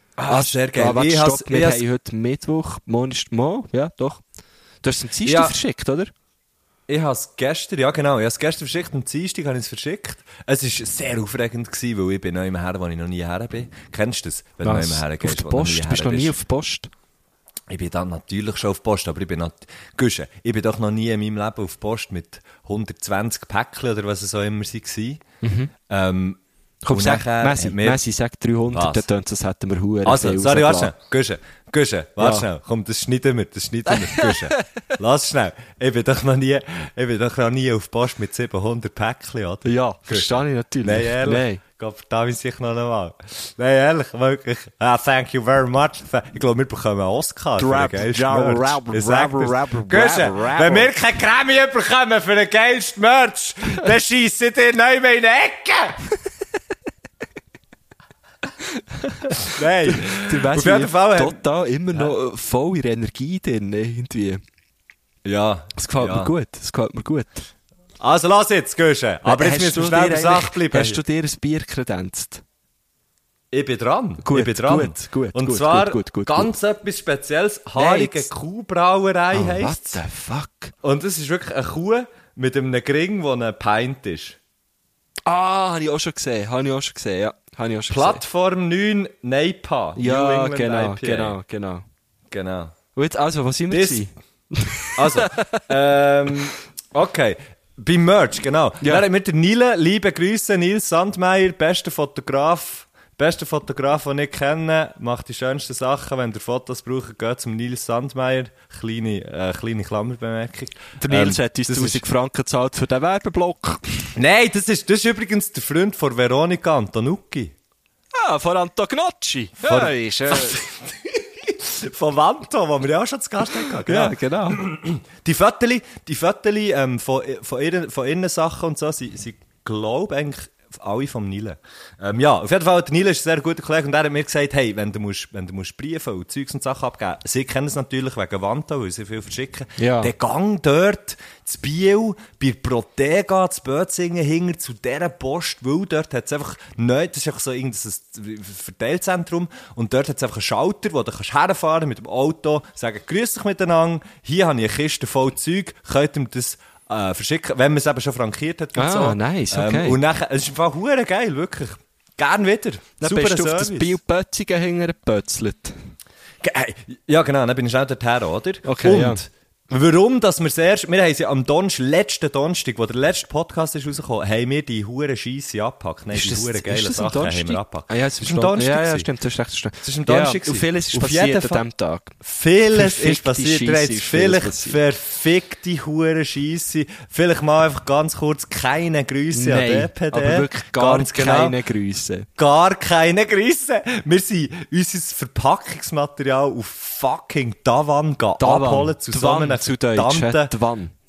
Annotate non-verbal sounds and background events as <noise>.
Ah, sehr geil. Ah, warte, Ich stopp, has- ich wir has- haben heute Mittwoch, morgen ist morgen, ja, doch. Du hast es am Dienstag Ja. verschickt, oder? Ich habe es gestern, ja genau, ich habe es gestern verschickt, am Dienstag habe ich es verschickt. Es war sehr aufregend, gewesen, weil ich bin noch immer her, wo ich noch nie her bin. Kennst du das? Wenn du noch immer auf hergehst, der wo du noch nie Post? her Bist du noch nie auf der Post? Ich bin dann natürlich schon auf Post, aber ich bin, nat- Guschen, ich bin doch noch nie in meinem Leben auf Post mit 120 Päckchen oder was es auch immer waren. Ähm, Komm, und Mhm. sag, nachher Messi, hat mir- Messi, sag 300, Was? dann tönt es, als hätten wir Huren. Also, viel sorry, warte rausgelassen. schnell. Guschen, Guschen, warte Ja. schnell. Komm, das schneiden wir, das schneiden wir. Guschen, <laughs> lass schnell. Ich bin doch noch nie, ich bin doch noch nie auf Post mit 700 Päckchen, oder? Ja, Guschen. verstehe ich natürlich. Nein, ehrlich. Nein. Gott, da bin ich noch einmal. Nein, ehrlich, wirklich. Ah, thank you very much. Th- Ich glaube, wir bekommen einen Oscar. Drab, für den geilsten jab, Merch. rab, Ich sag rab, das. rab, Guschen, rab, rab. wenn wir keine Grammy bekommen für den geilsten Merch, dann schiessen die neu mal in die Ecke. Nein. Der Auf Messi jeden ist Fall hat- total immer noch äh, voll in Energie drin, irgendwie. Ja. Ah, Das gefällt mir gut, das gefällt mir gut. Also, lass jetzt, Guschen. Aber Hast jetzt müssen wir du schnell dir bei Sache eigentlich- bleiben. Hast du dir ein Bier kredenzt? Ich bin dran. Gut, ich bin dran. gut, gut, Und gut, zwar gut, gut, gut, ganz etwas Spezielles. Haarige jetzt- Kuhbrauerei Oh, what heisst the fuck? Und es ist wirklich eine Kuh mit einem Gring, der ein Pint ist. Ah, habe ich auch schon gesehen. Habe ich auch schon gesehen, ja. Habe ich auch schon Plattform 9, Neipa. gesehen. Ja, New England genau, IPA. genau, genau. Genau. Und jetzt, also, was sind wir Das- gewesen? Also, ähm, okay. Beim Merch, genau. Ja. Dann haben wir den Nile, liebe Grüße, Nils Sandmeier, bester Fotograf, bester Fotograf, den ich kenne, macht die schönsten Sachen. Wenn ihr Fotos braucht, geht zum Nils Sandmeier. Kleine, äh, kleine Klammerbemerkung. Der Nils Ähm, hat uns das 1000 Franken gezahlt für den Werbeblock. Nein, das ist, das ist übrigens der Freund von Veronika Antonucci. Ah, von Antognocci. Vor- Ja, ist, äh, Von Vanto, wo wir ja auch schon zu Gast hatten. Genau. ja, genau. Die Fötterli, die Fötterli ähm, von, von, ihren, von ihren Sachen und so, sie, sie glauben eigentlich alle vom Nile. Ähm, ja, auf jeden Fall, der Nile ist ein sehr guter Kollege und er hat mir gesagt, hey, wenn du, musst, wenn du musst Briefe und Zeugs und Sachen abgeben, sie kennen es natürlich wegen Wanda, weil sie viel verschicken, Ja. dann gang dort zu Biel, bei der Protega, zu Bözingen, hinter zu dieser Post, weil dort hat es einfach neu, das ist einfach so irgendein Verteilzentrum und dort hat es einfach einen Schalter, wo du kannst herfahren mit dem Auto, sagen, grüß dich miteinander, hier habe ich eine Kiste voll Zeug, könnt ihr mir das äh, verschicken, wenn man es eben schon frankiert hat und Ah, so. Ähm, nice, okay. und nachher, es ist einfach hure geil, wirklich. Gern wieder. Dann Super bist du auf das Service. Biopötzigen hingepötzelt. Ge- hey, Ja, genau, dann bin ich schnell dorthin, oder? Okay, Und ja. warum, dass wir es erst, wir haben sie am Donnerstag, letzten Donnerstag, wo der letzte Podcast ist rausgekommen, haben wir die hure Scheisse abgepackt. Nein, die hure geile Sachen haben wir abgepackt. Ah, ja, es ist am am Donnerstag. Ja, ja, gewesen. stimmt, das ist recht. Das stimmt. Es ist am Donnerstag Ja, gewesen. und vieles ist Auf jeden passiert an Fall- diesem Tag. Vieles Verfickte ist passiert. Ihr habt Scheisse ist vieles vielleicht passiert. verfickte hure Scheisse. Vielleicht mal einfach ganz kurz keine Grüße an Nein, DPD. aber wirklich gar Ganz genau keine Grüße. gar keine Grüße. Wir sind unser Verpackungsmaterial auf fucking Davan gehen abholen zu so einem zu Deutsch. hä? verdammten, Dwan.